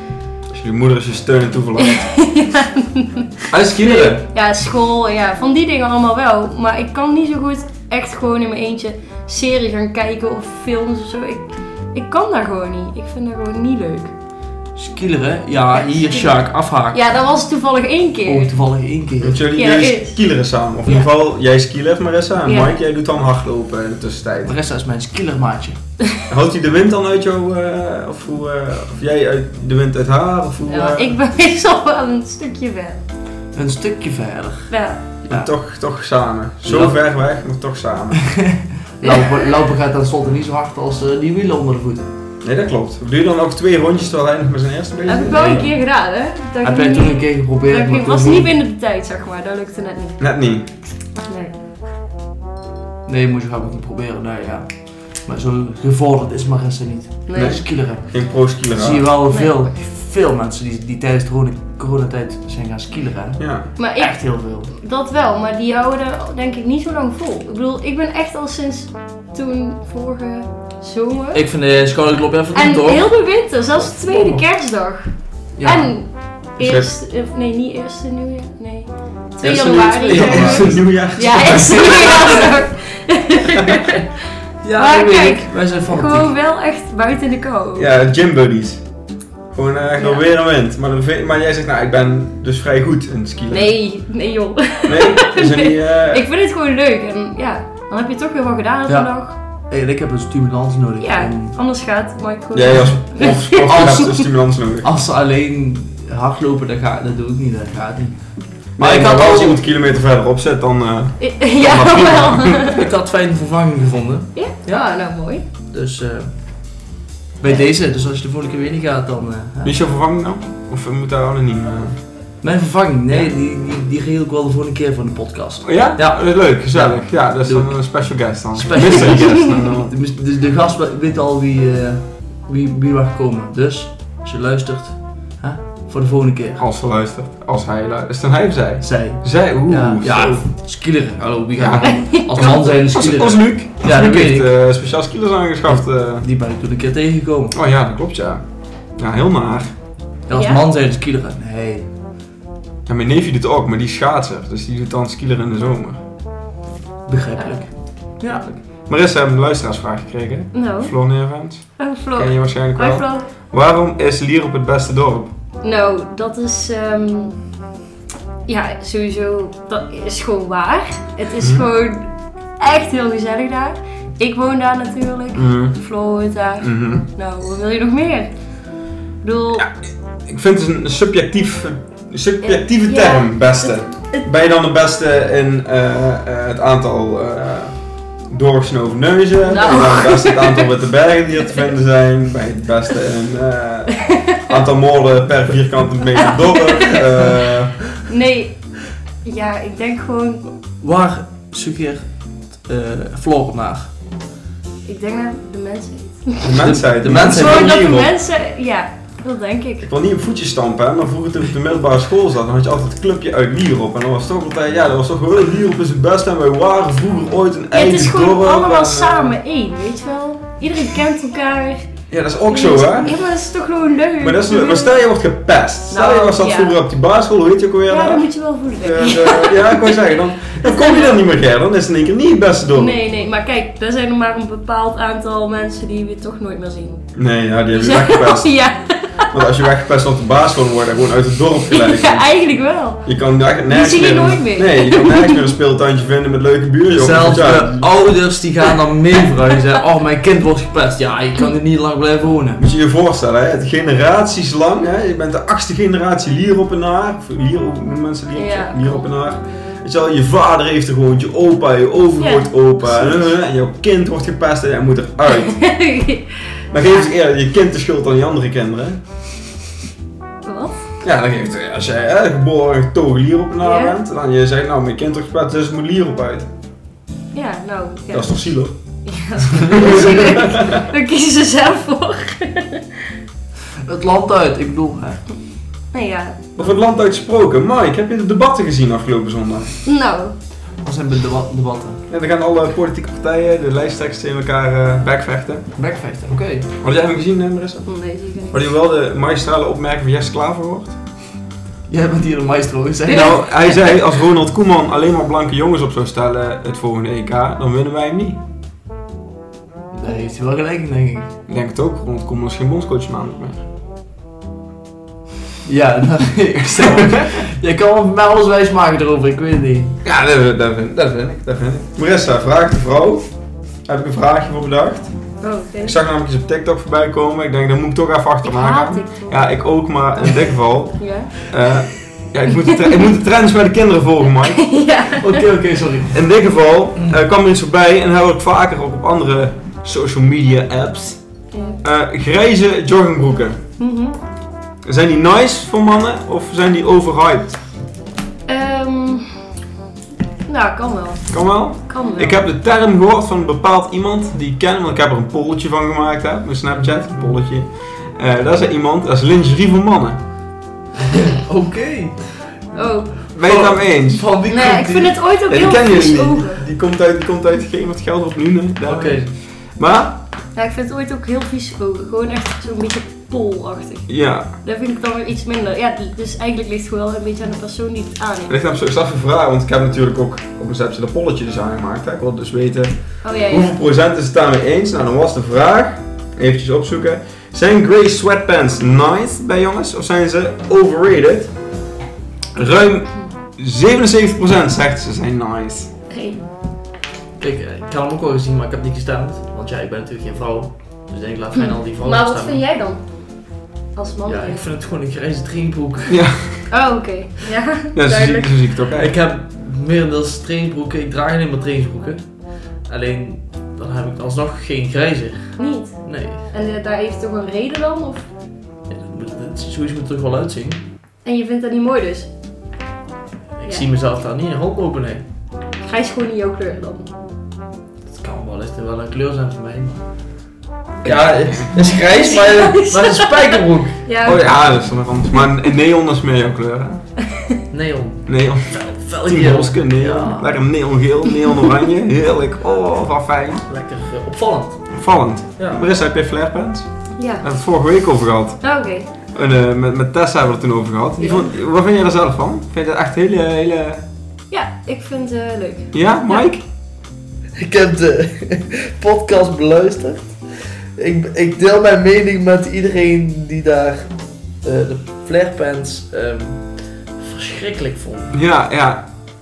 Als je moeder is je steun en toeverlaat. ja, Huis kinderen. ja, school, ja, van die dingen allemaal wel. Maar ik kan niet zo goed echt gewoon in mijn eentje serie gaan kijken of films of zo. Ik, ik kan daar gewoon niet. Ik vind dat gewoon niet leuk. Skileren? Ja, hier Sjaak, afhaken. Ja, dat was toevallig één keer. Oh, toevallig één keer. Want jullie, Ja, jullie is. skileren samen. Of in Ja. ieder geval, jij skilert Marissa en Ja. Mike, jij doet dan hardlopen in de tussentijd. Marissa is mijn skillermaatje. Houdt hij de wind dan uit jou, eh, of, hoe, eh, of jij uit de wind uit haar? Of Oh, hoe, Ja, eh, ik ben meestal wel een stukje weg. Een stukje verder. Ja. Ja. Toch, toch samen. Zo Ja. ver weg, maar toch samen. Lopen, lopen gaat tenslotte niet zo hard als eh, die wielen onder de voeten. Nee, dat klopt. Doe je dan ook twee rondjes terwijl hij nog met zijn eerste bezig Heb ik is? wel een keer gedaan, hè? Dat Heb ik jij niet- toen een keer dat geprobeerd? ik maar niet- was toen- niet binnen de tijd, zeg maar. Dat lukte net niet. Net niet. Nee. Nee, moet je gewoon niet proberen. Nee, ja. Maar zo gevorderd is Marissa niet. Nee. Nee. Skileren. Geen pro-skiller. Zie je wel veel, veel mensen die, die tijdens de corona- coronatijd zijn gaan skileren. hè? Ja. Maar ik, Echt heel veel. dat wel. Maar die houden denk ik niet zo lang vol. Ik bedoel, ik ben echt al sinds toen vorige zomer. Ik vind de scholenklop even en goed hoor. heel de winter, zelfs de tweede Oh. kerstdag. Ja. En Dus eerst, eh, nee, niet eerste nieuwjaar, nee. 2 Eerste januari. nieuwjaar- zeg maar. Eerste nieuwjaar. Ja, eerste nieuwjaarsdag. ja, maar ik weet kijk, het. wij zijn Gewoon fanatiek. wel echt buiten in de kou. Ja, gym buddies. Gewoon eh, gewoon Ja. weer en wind. Maar, dan vind- maar jij zegt, nou, ik ben dus vrij goed in skiën. Nee, nee joh. Nee? Dus jullie, eh, Ik vind het gewoon leuk en ja, dan heb je toch weer wat gedaan op Ja. een dag. Hey, ik heb een stimulans nodig. Ja, om- anders gaat Mike gewoon. Jij als prof- prof Als- hebt een stimulans nodig. Als ze alleen hardlopen, dat, gaat, dat doe ik niet, dat gaat niet. Maar Nee, ik had als al iemand kilometer verderop zet, dan... eh, Ja, Dat mag wel. ik had fijn vervanging gevonden. Ja, nou mooi. Dus eh, Bij deze, dus als je de volgende keer weer niet gaat, dan... eh, Wie is jouw vervanging nou? Of eh, moet daar anoniem? eh? Mijn vervanging, nee, die, die, die regel ik wel de volgende keer van de podcast. Oh, ja? Ja. Eh, Leuk, gezellig. Ja, dat is Doe dan een eh, special guest dan. Special Mystery guest. guest. dan wel. De, mis- dus de, de gast we- weet al wie, eh, wie, wie mag komen. Dus, als je luistert, hè, voor de volgende keer. eh, Als ze luistert. Als hij luistert. Is het een hij of zij? Zij. Zij, oeh. Ja, ja zo. skieler. Hallo, wie Ja. gaat er komen? Als man zijn de Als, skieler. als Luc. Als Ja, dat Luc weet heeft ik. eh, speciaal skillers aangeschaft. eh. Die ben ik toen een keer tegengekomen. Oh ja, dat klopt ja. Ja, heel naar. Ja, als Ja? man zijn de skieler. Nee. Ja, mijn neefje doet ook, maar die is schaatser. Dus die doet dan skiller in de zomer. Begrijpelijk. Ja. Marissa heeft een luisteraarsvraag gekregen. Nou, Floor Neervens. oh, Ken Floor. je waarschijnlijk Hoi wel. Floor. Waarom is Lierop het beste dorp? Nou, dat is. ehm, ja, sowieso. Dat is gewoon waar. Het is Mhm. gewoon echt heel gezellig daar. Ik woon daar natuurlijk. Mhm. Flo woont daar. Mhm. Nou, wat wil je nog meer? Ik bedoel, Ik vind het een subjectief, een subjectieve Ja. term, beste. het- Ben je dan de beste in eh, eh, het aantal eh doorgesnoven neuzen? Nou. Ben je dan het beste in het aantal witte bergen die er te vinden zijn? Ben je het beste in eh, aantal moorden per vierkante meter dorp? Eh, nee. Ja, ik denk gewoon. Waar suggereert eh Floor naar? Ik denk dat de mensen. de mensheid. de mensheid. wil Gewoon dat de niet op- mensen. Ja, dat denk ik. Ik wil niet op voetjes stampen, hè, maar vroeger toen ik op de middelbare school zat, dan had je altijd het clubje uit Lierop. En dan was het toch altijd, ja, dat was toch gewoon Lierop is het beste en wij waren vroeger ooit een Ja, het eigen is gewoon dorp allemaal en, eh, samen één, weet je wel? Iedereen kent elkaar. Ja, dat is ook zo, hè? Ja, maar dat is toch gewoon leuk. Maar, dat is, maar stel je wordt gepest. Stel je Nou, was dat ja. vroeger op die basisschool, hoe heet je ook alweer? Ja, daar? dat moet je wel voelen. denk ik. Eh, de- ja, ik wou zeggen, dan, dan kom je dan niet meer Ger, dan is het in één keer niet het beste dorp. Nee, nee, maar kijk, er zijn er maar een bepaald aantal mensen die we toch nooit meer zien. Nee, ja, die hebben Die je zeggen, weggepest. oh ja, Want als je weggepest op de basisschool wordt, dan gewoon uit het dorp gelijk. ja, eigenlijk wel. Je kan daar nergens zie je meer een- nooit meer. Nee, je kan nergens meer een speeltuintje vinden met leuke buurjongens. Zelfs ja, de ouders die gaan dan mee verhuizen. Oh, mijn kind wordt gepest. Ja, je kan er niet lang blijven wonen. Moet je je voorstellen, hè? het generaties lang, hè? je bent de achtste generatie Lieroppenaar, of Lier, hoe noemen mensen Lier, Ja. Lieroppenaar. Weet je, wel, je vader heeft er gewoon, je opa, je overgrootopa, Ja, precies. en, en jouw kind wordt gepest en jij moet eruit. Dan geeft het eerder je kind de schuld aan die andere kinderen. Wat? Ja, dan geeft het, als jij hè, geboren getogen Lieroppenaar Ja. bent, dan je zegt, nou mijn kind wordt gepest, dus het moet Lierop uit. Ja, nou, ja. Dat is toch zielig? Daar kiezen ze zelf voor. Het land uit, ik bedoel. Hè. Nou ja, Over het land uitgesproken, Mike, heb je de debatten gezien afgelopen zondag? nou, Wat zijn de debat- debatten? Ja, dan gaan alle politieke partijen, de lijsttrekkers in elkaar eh, bekvechten. Backvechten, oké. Had jij hem gezien, hè, Marissa? nee, zie ik niet. Had je wel de magistrale opmerking van Jesse Klaver gehoord? Jij bent hier de maestro, hè? Ja. Nou, hij zei als Ronald Koeman alleen maar blanke jongens op zou stellen het volgende EK, dan winnen wij hem niet. Daar heeft hij wel gelijk in, denk ik. Ik denk het ook, Ronald Koeman is geen bondscoach maandelijk meer. Ja, nou, ik stel- Jij kan wel met mij alles wijs maken erover, ik weet het niet. Ja, dat, dat, vind, dat vind ik, dat vind ik. Marissa, vraag de vrouw. Heb ik een vraagje voor bedacht. Oh, oké. Ik zag namelijk eens op TikTok voorbij komen, ik denk, daar moet ik toch even Ik achteraan haat gaan. TikTok. Ja, ik ook, maar in dit geval... Ja? eh, ja, ik moet, de tre- ik moet de trends bij de kinderen volgen, Mike. Ja. Oké, oké, sorry. In dit geval eh, kwam er iets voorbij en heb ik vaker ook op andere social media apps. Eh, grijze joggingbroeken. Mhm. Zijn die nice voor mannen of zijn die overhyped? Ehm, nou, kan wel. Kan wel. Kan wel. Ik heb de term gehoord van een bepaald iemand die ik ken, want ik heb er een polletje van gemaakt hè, op mijn Snapchat. Een polletje. Eh daar zei iemand, dat is lingerie voor mannen. Oké. Oh, Ben je het Oh. daarmee eens? Van wie nee, komt ik die? vind het ooit ook Ja, die heel kennen jullie vies niet. ogen. Die komt uit, die komt uit Gemert Gelder op Nuenen. Oké. daar. Maar, Ja, ik vind het ooit ook heel vies ogen. Gewoon echt zo'n beetje polachtig. ja. Dat vind ik dan weer iets minder. Ja, dus eigenlijk ligt het gewoon wel een beetje aan de persoon die het aanneemt. Ik heb zo straks een vraag, want ik heb natuurlijk ook op mijn Snapchat een polletje dus aangemaakt. Hè. Ik wil dus weten Oh ja, ja. Hoeveel procent is het daarmee eens? Nou, dan was de vraag, eventjes opzoeken. Zijn grey sweatpants nice bij jongens of zijn ze overrated? Ruim 77% zegt ze zijn nice. Hey. Kijk, eh, ik had hem ook al gezien, maar ik heb niet gestemd. Want ja, ik ben natuurlijk geen vrouw. Dus ik denk, laat fijn al die vrouwen Maar wat stemmen. vind jij dan? Als man? Ja, ik vind het gewoon een grijze trainbroek. Oh, oké. Ja, Ja, zo zie, duidelijk. zo zie ik het ook. Ik hè. heb merendeels trainingsbroeken. Ik draag alleen maar trainingsbroeken. Alleen dan heb ik alsnog geen grijze. Niet. Nee, En eh, daar heeft toch een reden dan? Of... Ja, dat moet- dat- zoiets moet het er wel uitzien. En je vindt dat niet mooi dus? Ik Ja. zie mezelf daar niet in rondlopen, nee. Grijs is gewoon niet jouw kleur dan. Het kan wel eens wel een kleur zijn voor mij. maar- Ja, het is grijs, maar Grijs. maar het is een spijkerbroek. Ja, Oh ja, dat is dan nog anders. Maar een neon is meer jouw kleur, hè? Neon. Neon. Vel Team Boske, neon. Ja. Lekker neongeel, neon oranje. Heerlijk. Oh, wat fijn. Lekker eh, opvallend. Opvallend. Ja. Marissa, heb jij flarepants? ja. We hebben het vorige week over gehad. Ah, oké. En, eh, met, met Tessa hebben we het toen over gehad. Die Ja. vond, wat vind jij er zelf van? Vind je dat echt hele, hele... Ja, ik vind het leuk. Ja, Mike? Ik heb de podcast beluisterd. Ik, ik deel mijn mening met iedereen die daar eh, de flarepants ehm, verschrikkelijk vond. Ja, ja,